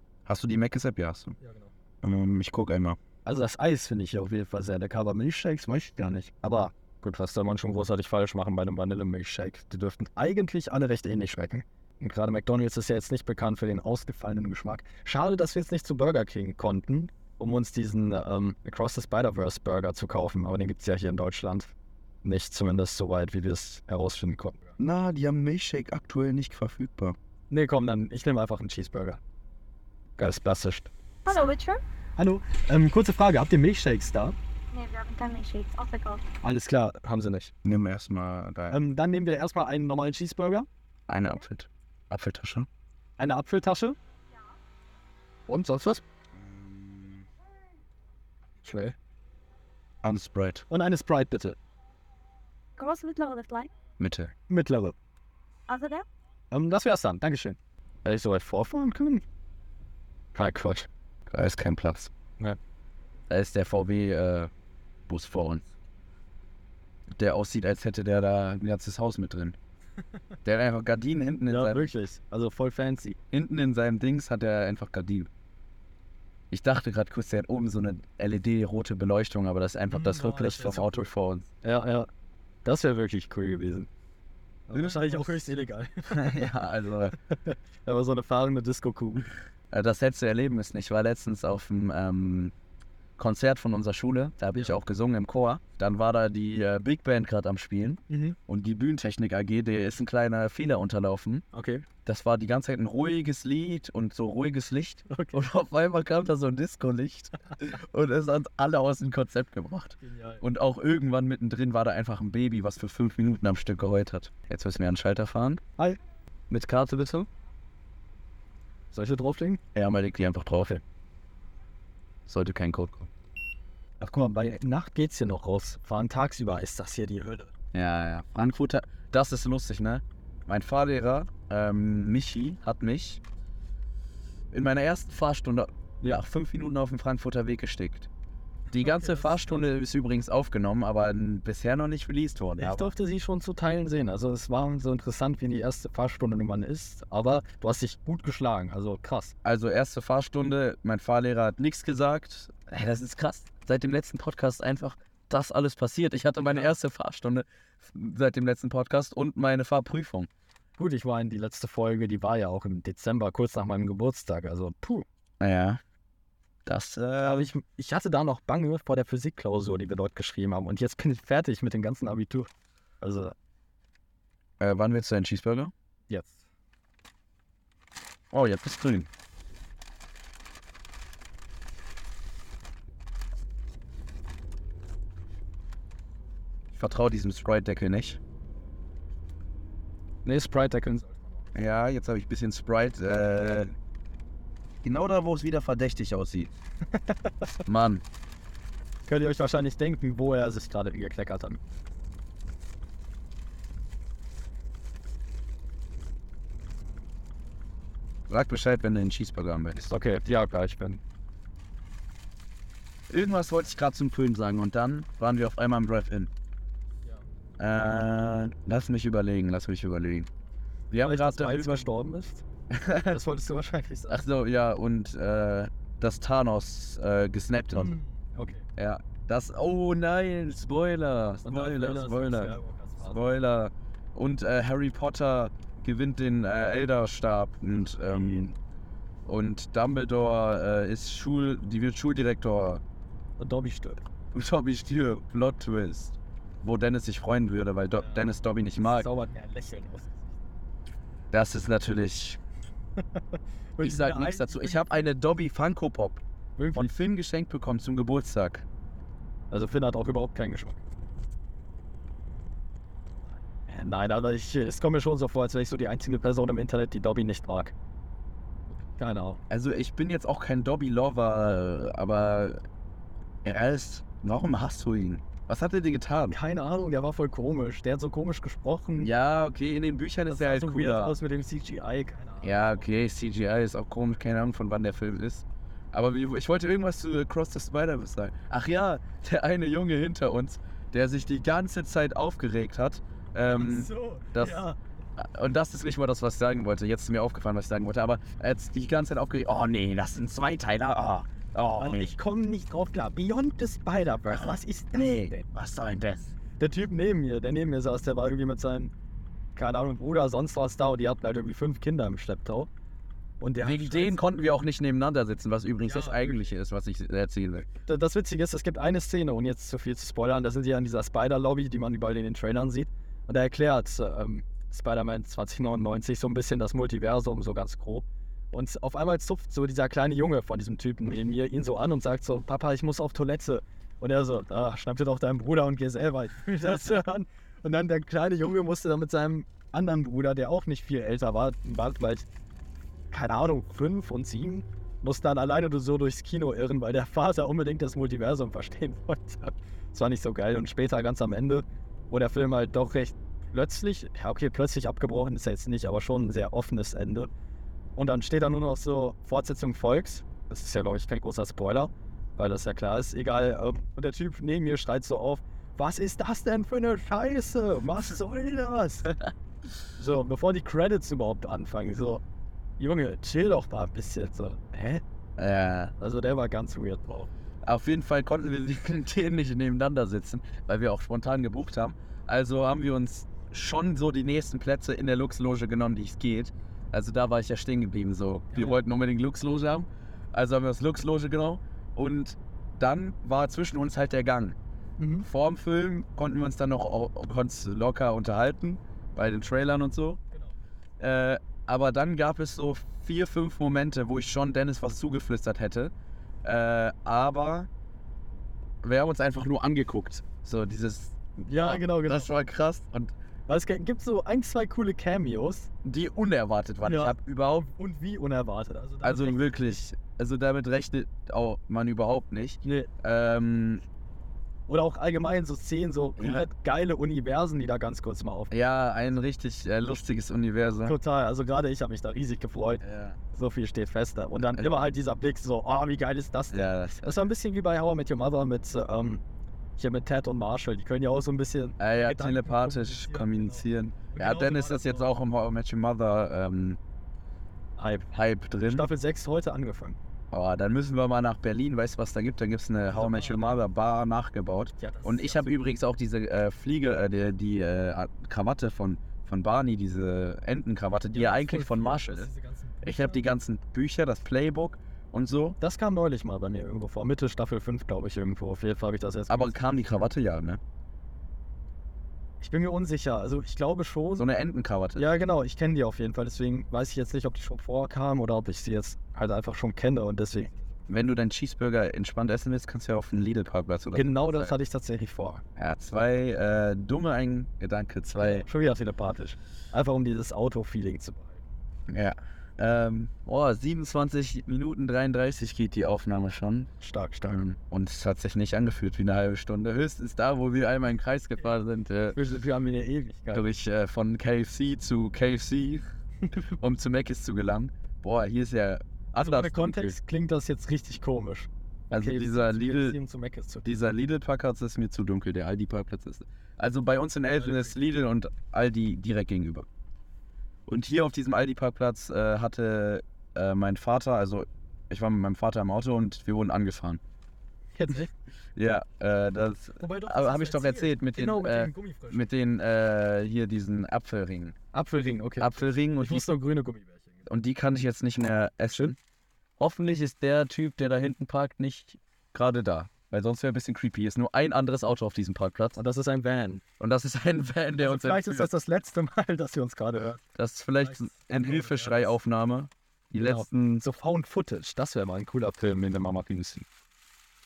Hast du die Mc's App? Ja, hast du. Ja, genau. Ähm, ich gucke einmal. Also das Eis finde ich auf jeden Fall sehr lecker, aber Milchshakes möchte ich gar nicht. Aber gut, was soll man schon großartig falsch machen bei einem Vanillemilchshake? Die dürften eigentlich alle recht ähnlich schmecken. Und gerade McDonald's ist ja jetzt nicht bekannt für den ausgefallenen Geschmack. Schade, dass wir jetzt nicht zu Burger King konnten, um uns diesen ähm, Across the Spider-Verse Burger zu kaufen. Aber den gibt es ja hier in Deutschland nicht, zumindest so weit, wie wir es herausfinden konnten. Na, die haben Milchshake aktuell nicht verfügbar. Nee, komm, dann ich nehme einfach einen Cheeseburger. Ganz klassisch. Hallo, Witcher. Hallo, ähm, kurze Frage, habt ihr Milchshakes da? Nee, wir haben keinen Milchshakes ausverkauft. Alles klar, haben sie nicht. Nimm erstmal deinen. Ähm, dann nehmen wir erstmal einen normalen Cheeseburger, Eine Apfel Apfeltasche. eine Apfeltasche. Und sonst was? Ähm, Schnell. Unsprite. Und eine Sprite bitte. Groß, mittlere oder klein? Mitte. Mittlere. Also der? Ähm, das wär's dann. Dankeschön. Hätte ich soweit vorfahren können? Kein Quatsch. Da ist kein Platz. Ja. Da ist der VW-Bus vor uns. Der aussieht, als hätte der da ein ganzes Haus mit drin. Der hat einfach Gardinen hinten in, Ja, seinem, wirklich. Also voll fancy. hinten in seinem Dings hat er einfach Gardinen. Ich dachte gerade kurz, der hat oben so eine LED-rote Beleuchtung, aber das ist einfach Mhm, das boah, das Rücklicht wär vom so Auto cool. vor uns. Ja, ja. Das wäre wirklich cool gewesen. Aber wahrscheinlich auch höchst illegal. ja, also äh, Aber so eine fahrende Disco-Kugel. das hättest du erleben müssen. Ich war letztens auf dem ähm, Konzert von unserer Schule, da habe ich auch gesungen im Chor. Dann war da die äh, Big Band gerade am Spielen. Mhm. Und die Bühnentechnik AG, der ist ein kleiner Fehler unterlaufen. Okay. Das war die ganze Zeit ein ruhiges Lied und so ruhiges Licht. okay. Und auf einmal kam da so ein Disco-Licht und es hat alle aus dem Konzept gebracht. Genial. Und auch irgendwann mittendrin war da einfach ein Baby, was für fünf Minuten am Stück geheult hat. Jetzt müssen wir an den Schalter fahren. Hi. Mit Karte bitte? Soll ich da drauflegen? Ja, mal leg die einfach drauf. Sollte kein Code kommen. Ach guck mal, bei Nacht geht's hier noch raus. Fahren tagsüber ist das hier die Hölle. Ja, ja. Frankfurter, das ist lustig, ne? Mein Fahrlehrer, ähm, Michi, hat mich in meiner ersten Fahrstunde ja. nach fünf Minuten auf dem Frankfurter Weg gesteckt. Die ganze das ist Fahrstunde ist übrigens aufgenommen, aber n, bisher noch nicht released worden. Ich aber, durfte sie schon zu Teilen sehen. Also es war so interessant, wie die erste Fahrstunde nun mal ist. Aber du hast dich gut geschlagen. Also krass. also erste Fahrstunde, mein Fahrlehrer hat nichts gesagt. Ey, das ist krass. Seit dem letzten Podcast einfach das alles passiert. Ich hatte meine erste Fahrstunde seit dem letzten Podcast und meine Fahrprüfung. Gut, ich war in die letzte Folge, die war ja auch im Dezember, kurz nach meinem Geburtstag. Also puh. Ja. Das äh, Aber ich, ich hatte da noch Bange vor der Physikklausur, die wir dort geschrieben haben. Und jetzt bin ich fertig mit dem ganzen Abitur. Also Äh, wann willst du einen Cheeseburger? jetzt. Oh, jetzt ist grün. Ich vertraue diesem Sprite-Deckel nicht. Nee, Sprite, da können Ja, jetzt habe ich ein bisschen Sprite. Äh, genau da, wo es wieder verdächtig aussieht. Mann, könnt ihr euch wahrscheinlich denken, wo er sich gerade gekleckert hat. sag Bescheid, wenn du einen Cheeseburger haben willst. Okay, ja, klar, ich bin. Irgendwas wollte ich gerade zum Grün sagen und dann waren wir auf einmal im Drive-In. Äh, lass mich überlegen, lass mich überlegen. Wir haben Weil gerade das darüber- Malz verstorben ist. das wolltest du wahrscheinlich Ach sagen. so, ja, und äh, das Thanos äh, gesnappt hat. Mhm. Hm. Okay. Ja, das. Oh nein, Spoiler! Spoiler, Spoiler, Spoiler. Und äh, Harry Potter gewinnt den äh, Elderstab und, ähm, und Dumbledore äh, ist Schul. Die wird Schuldirektor. Und Dobby stirbt. Dobby stirbt. Plot Twist. Wo Dennis sich freuen würde, weil Do Ja. Dennis Dobby nicht mag. Zaubert mir ein Lächeln aus. Das ist natürlich. Ich sag nichts dazu. Ich habe eine Dobby Funko Pop Wirklich? von Finn geschenkt bekommen zum Geburtstag. Also Finn hat auch überhaupt keinen Geschmack. Äh, Nein, aber ich, es kommt mir schon so vor, als wäre ich so die einzige Person im Internet, die Dobby nicht mag. Keine Ahnung. Also ich bin jetzt auch kein Dobby-Lover, aber er ist. Warum hast du ihn? Was hat er dir getan? Keine Ahnung, der war voll komisch. Der hat so komisch gesprochen. Ja, okay, in den Büchern ist das er sah halt so weird cooler. aus mit dem CGI, keine Ahnung. Ja, okay, CGI ist auch komisch, keine Ahnung von wann der Film ist. Aber wie- ich wollte irgendwas zu Cross the Spider-Verse sagen. Ach ja, der eine Junge hinter uns, der sich die ganze Zeit aufgeregt hat. Ähm, so, das- ja. Und das ist nicht mal das, was ich sagen wollte. Jetzt ist mir aufgefallen, was ich sagen wollte. Aber jetzt die ganze Zeit aufgeregt. Oh nee, das sind Zweiteiler. Oh, oh Mann, nee. ich komme nicht drauf klar. Beyond the Spider-Verse, was ist das Nee, denn? was soll denn das? Der Typ neben mir, der neben mir saß, der war irgendwie mit seinem, keine Ahnung, Bruder, sonst was da und die hatten halt irgendwie fünf Kinder im Schlepptau. Und der Wegen hat- denen konnten wir auch nicht nebeneinander sitzen, was übrigens Ja, das Eigentliche ist, was ich erzählen will. Da- Das Witzige ist, es gibt eine Szene, ohne jetzt zu viel zu spoilern, da sind sie ja in dieser Spider-Lobby, die man überall in den Trailern sieht. Und da erklärt ähm, Spider-Man 2099 so ein bisschen das Multiversum, so ganz grob. Und auf einmal zupft so dieser kleine Junge von diesem Typen neben mir ihn so an und sagt so, Papa, ich muss auf Toilette. Und er so, ah, schnapp dir doch deinen Bruder und geh selber. Ich fühl das an. Und dann der kleine Junge musste dann mit seinem anderen Bruder, der auch nicht viel älter war, war bald, keine Ahnung, fünf und sieben, muss dann alleine so durchs Kino irren, weil der Vater unbedingt das Multiversum verstehen wollte. Das war nicht so geil. Und später, ganz am Ende, wo der Film halt doch recht plötzlich, ja okay, plötzlich abgebrochen ist er jetzt nicht, aber schon ein sehr offenes Ende. Und dann steht da nur noch so Fortsetzung Volks. Das ist ja, glaube ich, kein großer Spoiler, weil das ja klar ist. Egal. ähm, Und der Typ neben mir schreit so auf, was ist das denn für eine Scheiße? Was soll das? so, bevor die Credits überhaupt anfangen, so, Junge, chill doch mal ein bisschen. So, hä? Äh, Also der war ganz weird drauf. auf jeden Fall konnten wir mit denen nicht nebeneinander sitzen, weil wir auch spontan gebucht haben. Also haben wir uns schon so die nächsten Plätze in der Luxloge genommen, die es geht. Also da war ich ja stehen geblieben. So, wir Ja. wollten unbedingt Luxloge haben. Also haben wir uns Luxloge genommen. Und dann war zwischen uns halt der Gang. Mhm. Vor dem Film konnten wir uns dann noch au- ganz locker unterhalten, bei den Trailern und so. Genau. Äh, aber dann gab es so vier, fünf Momente, wo ich schon Dennis was zugeflüstert hätte. Äh, aber wir haben uns einfach nur angeguckt. So dieses. Ja, genau, genau. Das war krass. Und Weil es gibt so ein, zwei coole Cameos die unerwartet waren. Ja. Ich habe überhaupt. und wie unerwartet. Also, da- Also wirklich. Also damit rechnet auch man überhaupt nicht. Nee. Ähm, Oder auch allgemein so Szenen, so Ja. komplett geile Universen, die da ganz kurz mal auf. ja, ein richtig äh, lustiges Universum. Total, also gerade ich habe mich da riesig gefreut. Ja, So viel steht fest. da. Und dann immer halt dieser Blick so, oh, wie geil ist das denn? ja das. Das war ein bisschen wie bei How I Met Your Mother mit, ähm, hier mit Ted und Marshall. Die können ja auch so ein bisschen Äh, ja, Gedanken telepathisch kommunizieren, kommunizieren. Und Ja, genauso dann war ist das jetzt Genau, so. auch im How I Met Your Mother ähm, Hype. Hype drin. Staffel 6 heute angefangen. Aber dann müssen wir mal nach Berlin. Weißt du, was da gibt? Da gibt es eine How I Met Your Mother Bar nachgebaut. Ja, das Und ist ich ja habe übrigens auch diese äh, Fliege, äh, die, die äh, Krawatte von, von Barney, diese Entenkrawatte, die ja, das ist eigentlich voll von viel, Marshall dass ist. diese ganzen Ich habe die Bücher- ganzen Bücher, das Playbook und so. Das kam neulich mal bei mir irgendwo vor. Mitte Staffel 5, glaube ich, irgendwo. Auf jeden Fall habe ich das jetzt. Aber gemacht. kam die Krawatte ja, ne? Ich bin mir unsicher. Also, ich glaube schon. So eine Entenkrawatte. ja, genau. Ich kenne die auf jeden Fall. Deswegen weiß ich jetzt nicht, ob die schon vorkam oder ob ich sie jetzt halt einfach schon kenne. Und deswegen. Wenn du deinen Cheeseburger entspannt essen willst, kannst du ja auf den Lidl-Parkplatz oder so. Genau das hatte ich tatsächlich vor. Ja, zwei äh, dumme ein Gedanke, zwei Schon wieder telepathisch. Einfach um dieses Auto-Feeling zu behalten. Ja. Ähm, boah, 27 Minuten 33 geht die Aufnahme schon. Stark, stark. Ähm, und es hat sich nicht angefühlt wie eine halbe Stunde. Höchstens da, wo wir einmal in den Kreis gefahren sind, äh, Wir, wir haben hier eine Ewigkeit. durch äh, von KFC zu KFC, um zu Mc's zu gelangen. Boah, hier ist ja Also, anders ohne Kontext klingt das jetzt richtig komisch. dunkel. Also Okay, dieser zu Lidl, Beziehung zu Mac ist zu- dieser Lidl-Parkplatz ist mir zu dunkel, der Aldi-Parkplatz ist. Also bei uns in Elfen ist Lidl und Aldi direkt gegenüber. Und hier auf diesem Aldi-Parkplatz äh, hatte äh, mein Vater, also ich war mit meinem Vater im Auto und wir wurden angefahren. Jetzt echt? Ja, äh, das Wobei doch, das aber hast habe du ich doch erzählt mit Genau, den, mit äh, dem Gummifröschen. mit den äh, hier diesen Apfelringen. Apfelring, okay. Apfelringen und ich die, wusste nur grüne Gummibärchen. und die kann ich jetzt nicht mehr essen. Hoffentlich ist der Typ, der da hinten parkt, nicht gerade da. Weil sonst wäre ein bisschen creepy. Ist nur ein anderes Auto auf diesem Parkplatz. Und das ist ein Van. Und das ist ein Van, der Also uns vielleicht ist entführt. das das letzte Mal, dass wir uns gerade hören. Das ist vielleicht Vielleicht- eine Hilfeschreiaufnahme. Die Genau. letzten. So Found Footage, das wäre mal ein cooler Film in der Mama Lucy.